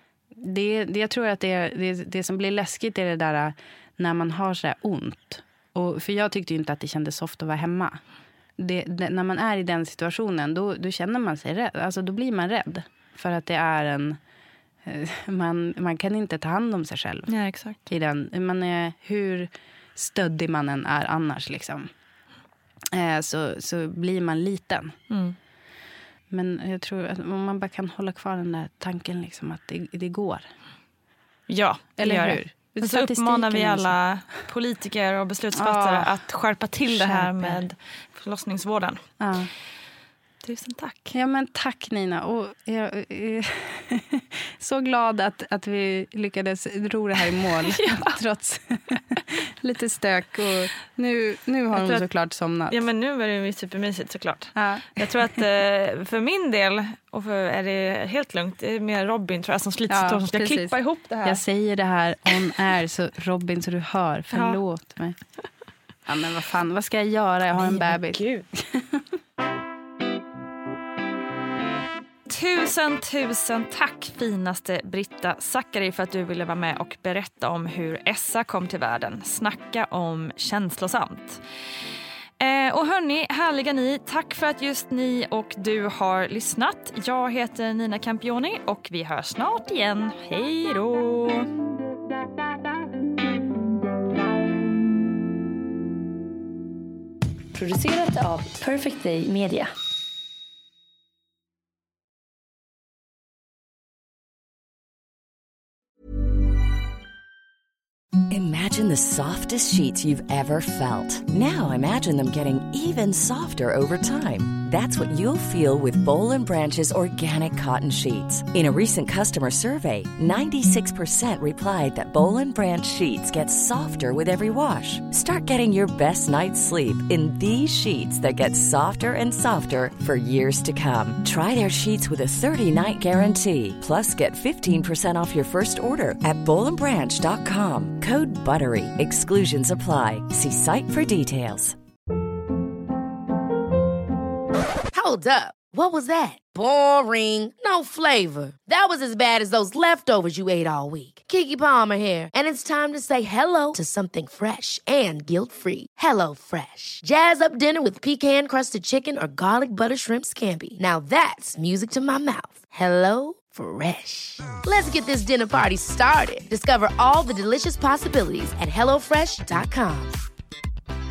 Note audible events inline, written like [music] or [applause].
Det, det, jag tror att det, det, det som blir läskigt är det där när man har så ont. Och, för jag tyckte inte att det kändes soft att vara hemma. Det, det, när man är i den situationen, då, då känner man sig rädd. Alltså, då blir man rädd. För att det är en... Eh, [laughs] man, man kan inte ta hand om sig själv. Ja, exakt. I den, man är, hur stöddig man än är annars, liksom, så, så blir man liten. Mm. Men jag tror att om man bara kan hålla kvar den där tanken liksom, att det, det går. Ja, Eller gör hur? Det. Så uppmanar vi alla politiker och beslutsfattare ja. att skärpa till det här med förlossningsvården. Ja. Tusen tack. Ja, men tack, Nina. Och jag är [laughs] så glad att, att vi lyckades ro det här i mål, [laughs] ja. trots [laughs] lite stök. Och nu, nu har hon såklart somnat. Ja, men nu är det supermysigt såklart. Ja. Jag tror att eh, för min del och för, är det helt lugnt. Det är mer Robin tror jag som sliter ja, som ska precis. klippa ihop det här. Jag säger det här on air, så Robin, så du hör. Förlåt ja. mig. Ja, men vad fan, vad ska jag göra? Jag har en bebis. Tusen, tusen tack finaste Britta Zackari för att du ville vara med och berätta om hur Essa kom till världen. Snacka om känslosamt. Eh, och hörni, härliga ni, tack för att just ni och du har lyssnat. Jag heter Nina Campioni och vi hörs snart igen. Hej då! Producerat av Perfect Day Media. Imagine the softest sheets you've ever felt. Now imagine them getting even softer over time. That's what you'll feel with Bowl and Branch's organic cotton sheets. In a recent customer survey, 96% replied that Bowl and Branch sheets get softer with every wash. Start getting your best night's sleep in these sheets that get softer and softer for years to come. Try their sheets with a 30-night guarantee. Plus, get 15% off your first order at bowlandbranch.com. Code BUTTERY. Exclusions apply. See site for details. Hold up. What was that? Boring. No flavor. That was as bad as those leftovers you ate all week. Kiki Palmer here, and it's time to say hello to something fresh and guilt-free. Hello Fresh. Jazz up dinner with pecan-crusted chicken or garlic butter shrimp scampi. Now that's music to my mouth. Hello Fresh. Let's get this dinner party started. Discover all the delicious possibilities at hellofresh.com.